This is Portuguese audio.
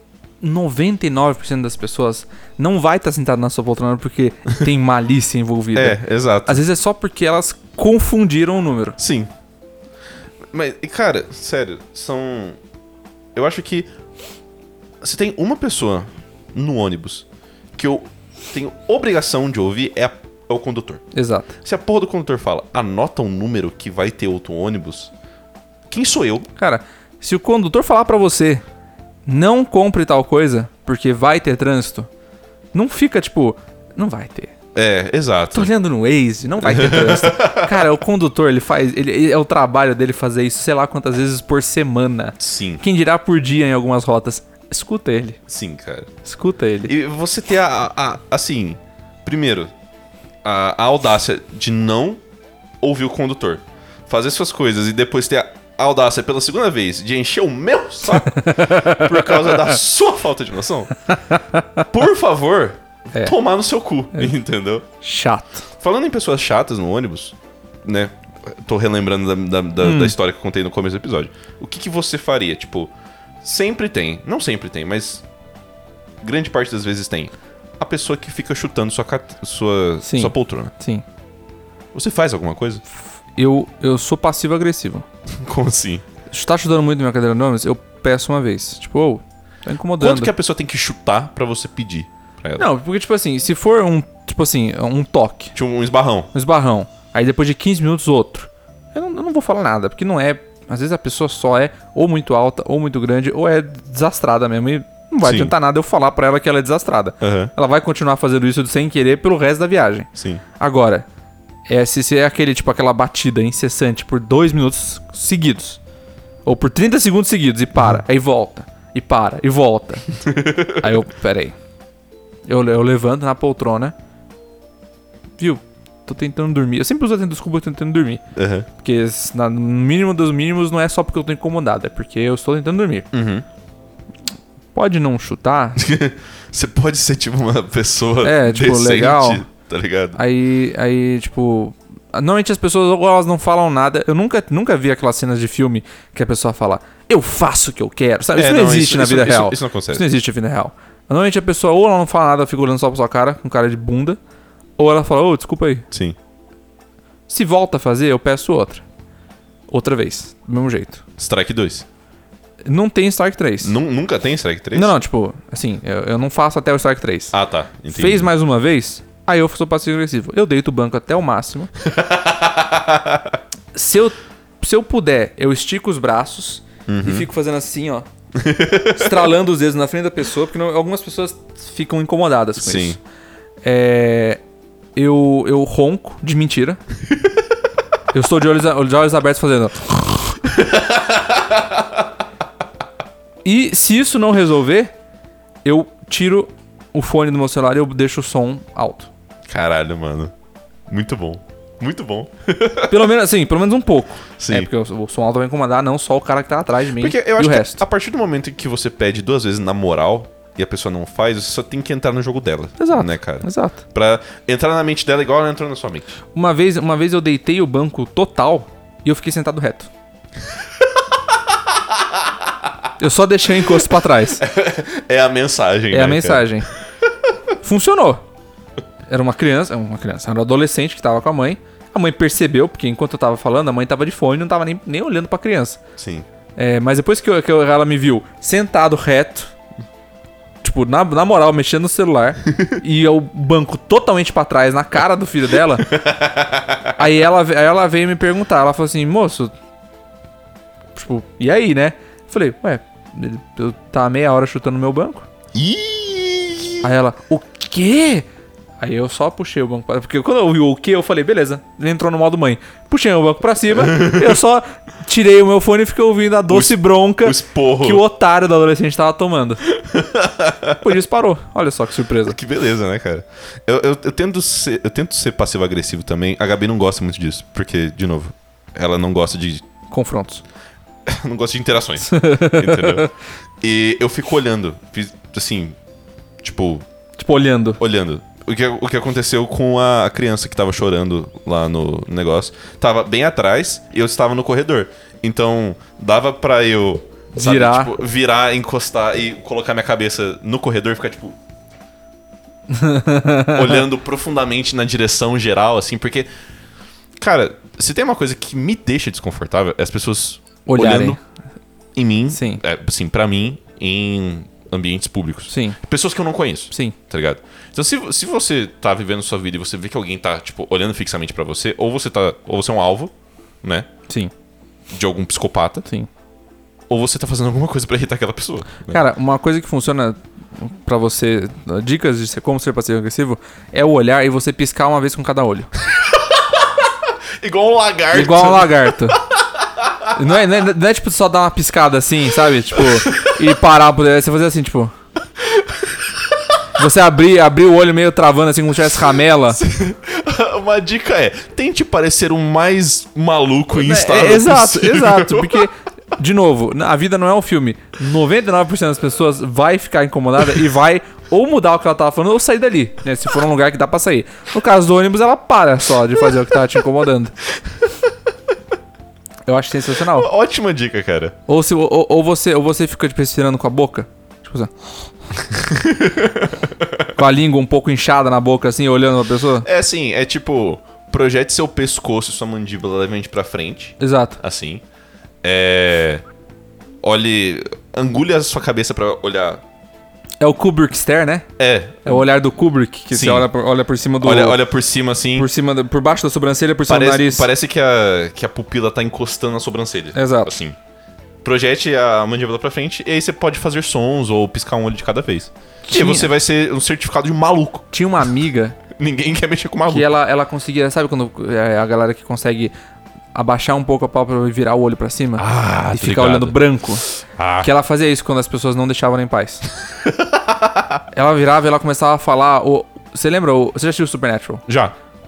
99% das pessoas não vai estar sentado na sua poltrona porque tem malícia envolvida. É, exato. Às vezes é só porque elas confundiram o número. Sim. Mas, e, cara, sério, são. Eu acho que. Se tem uma pessoa no ônibus que eu tenho obrigação de ouvir, é, a- é o condutor. Exato. Se a porra do condutor fala, anota um número que vai ter outro ônibus, quem sou eu? Cara, se o condutor falar pra você não compre tal coisa porque vai ter trânsito, não fica tipo, não vai ter. É, Tô exato. olhando no Waze, não vai ter trânsito. Cara, o condutor, ele faz, ele, ele- é o trabalho dele fazer isso, sei lá quantas vezes por semana. Sim, Quem dirá por dia em algumas rotas. Escuta ele, sim, cara. escuta ele. E você ter a, a- assim, primeiro, a, a audácia de não ouvir o condutor, fazer suas coisas e depois ter a audácia pela segunda vez de encher o meu saco por causa da sua falta de noção. Por favor, É. tomar no seu cu, entendeu? Chato. Falando em pessoas chatas no ônibus, né? Tô relembrando da, da- da- Hum. da história que eu contei no começo do episódio. O que, que você faria? Tipo, sempre tem, não sempre tem, mas grande parte das vezes tem. A pessoa que fica chutando sua, cat- sua, Sim. sua poltrona. Sim. Você faz alguma coisa? Eu, eu sou passivo-agressivo. Como assim? Se tá chutando muito minha cadeira de nomes, eu peço uma vez. Tipo, ô, tá incomodando. Quanto que é- a pessoa tem que chutar pra você pedir pra ela? Não, porque, tipo assim, se for um, tipo assim, um toque, Tipo, um esbarrão. um esbarrão, aí depois de 15 minutos outro, eu não, eu não vou falar nada, porque não é. Às vezes a pessoa só é ou muito alta, ou muito grande, ou é desastrada mesmo. E não vai Sim. adiantar nada eu falar pra ela que ela é desastrada. Aham, Ela vai continuar fazendo isso sem querer pelo resto da viagem. sim. Agora, é, se, se é aquele, tipo, aquela batida incessante por dois minutos seguidos, ou por 30 segundos seguidos, e para, aí volta, e para, e volta. aí eu, peraí. Eu, eu levanto na poltrona, viu? Tô tentando dormir. Eu sempre uso a desculpa tentando dormir. Aham. Porque s- na- no mínimo dos mínimos não é só porque eu tô incomodado, é porque eu estou tentando dormir. Uhum. Pode não chutar, Você pode ser, tipo, uma pessoa É, tipo, decente, legal. tá ligado? Aí, aí, tipo. Normalmente as pessoas ou elas não falam nada. Eu nunca, nunca vi aquelas cenas de filme que a pessoa fala, eu faço o que eu quero. Sabe? Isso É, não, não, existe isso- na isso- vida isso- real. isso não consegue. Isso não existe na vida real. Normalmente a pessoa ou ela não fala nada, fica olhando só pra sua cara, com cara de bunda, ou ela fala, ô, desculpa aí. Sim. Se volta a fazer, eu peço outra. Outra vez, do mesmo jeito. Strike 2. Não tem Strike 3. Nu- Nunca Hum, tem Strike 3? Não, não, tipo, assim, eu, eu não faço até o Strike 3. Ah, tá. Entendi. Fez mais uma vez, aí eu sou passivo agressivo. Eu deito o banco até o máximo. se, eu, se eu puder, eu estico os braços e fico fazendo assim, ó. estralando os dedos na frente da pessoa, porque não- algumas pessoas ficam incomodadas com Sim. isso. É, eu, eu ronco de mentira. eu estou de olhos, a- de olhos abertos fazendo. e se isso não resolver, eu tiro o fone do meu celular e eu deixo o som alto. Caralho, mano. Muito bom. Muito bom. Pelo menos, assim, pelo menos um pouco. Sim. É, porque o o som alto vai incomodar não só o cara que tá atrás de mim Porque e eu acho o que resto. a partir do momento que você pede duas vezes na moral e a pessoa não faz, você só tem que entrar no jogo dela. Exato. Né, cara? Exato. Pra entrar na mente dela igual ela entrou na sua mente. Uma vez, uma vez eu deitei o banco total e eu fiquei sentado reto. eu só deixei o encosto pra trás. É a mensagem. É a mensagem. Funcionou. Era uma criança, uma criança, era um adolescente que tava com a mãe. A mãe percebeu, porque enquanto eu tava falando, a mãe tava de fone e não tava nem, nem olhando pra criança. Sim. É, mas depois que, eu- que eu- ela me viu sentado reto, tipo, na, na moral, mexendo no celular, e o banco totalmente pra trás, na cara do filho dela, aí ela, ve- aí ela veio me perguntar. Ela falou assim, moço, tipo, e aí, né? Eu falei, ué, ele- eu tava meia hora chutando meu banco. Ih! Aí ela, o quê? Aí eu só puxei o banco pra... Porque quando eu ouvi o quê, eu falei, beleza, ele entrou no modo mãe. Puxei o banco pra cima, eu só tirei o meu fone e fiquei ouvindo a doce bronca O esporro. que o otário do adolescente tava tomando. Por isso parou. Olha só que surpresa. Que beleza, né, cara? Eu, eu, eu tento ser, eu tento ser passivo-agressivo também. A Gabi não gosta muito disso, porque, de novo, ela não gosta de. Confrontos. não gosta de interações. entendeu? E eu fico olhando, fiz- assim, tipo, Tipo, olhando. olhando. O que, o que aconteceu com a criança que tava chorando lá no negócio. Tava bem atrás e eu estava no corredor. Então, dava pra eu sabe, Virar. tipo, virar, encostar e colocar minha cabeça no corredor e ficar, tipo. olhando profundamente na direção geral, assim, porque. Cara, se tem uma coisa que me deixa desconfortável, é as pessoas Olharem. olhando em mim. Sim. É, assim, pra mim, em ambientes públicos. Sim, Pessoas que eu não conheço sim. tá ligado? Então, se, se você tá vivendo sua vida e você vê que alguém tá, tipo, olhando fixamente pra você, ou você tá. Ou você é um alvo, né? Sim, De algum psicopata, sim. ou você tá fazendo alguma coisa pra irritar aquela pessoa. né? Cara, uma coisa que funciona pra você, dicas de ser- como ser passivo agressivo, é o olhar e você piscar uma vez com cada olho. Igual um lagarto. Igual um lagarto. Não é, não, é, não é, tipo só dar uma piscada assim, sabe? Tipo, e parar por aí, você fazer assim, tipo. Você abrir, abrir o olho meio travando assim, como se tivesse ramela. Uma dica é: tente parecer o mais maluco e É, instável. é, exato, possível. exato. Porque, de novo, na- a vida não é um filme. 99% das pessoas vai ficar incomodada e vai ou mudar o que ela tava falando ou sair dali, né? Se for um lugar que dá pra sair. No caso do ônibus, ela para só de fazer o que tá te incomodando. Eu acho sensacional. Ótima dica, cara. Ou, se, ou, ou você, ou você fica tipo, respirando com a boca. Tipo assim. com a língua um pouco inchada na boca, assim, olhando pra pessoa. É assim: é tipo, projete seu pescoço e sua mandíbula levemente pra frente. Exato. assim. É. Olhe. Angule a sua cabeça pra olhar. É o Kubrick Stare, né? É. É o olhar do Kubrick, que Sim. você olha por, olha por cima do. Olha, olha por cima assim. Por, cima, da- por baixo da sobrancelha, por cima do parece nariz. parece que, a, que a pupila tá encostando na sobrancelha. Exato. Assim. Projete a mandíbula pra frente e aí você pode fazer sons ou piscar um olho de cada vez. E Tinha. você vai ser um certificado de maluco. Tinha uma amiga Ninguém quer mexer com maluco. que ela, ela conseguia. Sabe quando é, a galera que consegue abaixar um pouco a pálpebra e virar o olho pra cima? e Ah, tô ficar ligado. olhando branco? Ah, Que ela fazia isso quando as pessoas não deixavam ela em paz. ela virava e ela começava a falar. o- Você lembra? o- Você já assistiu Supernatural? Já.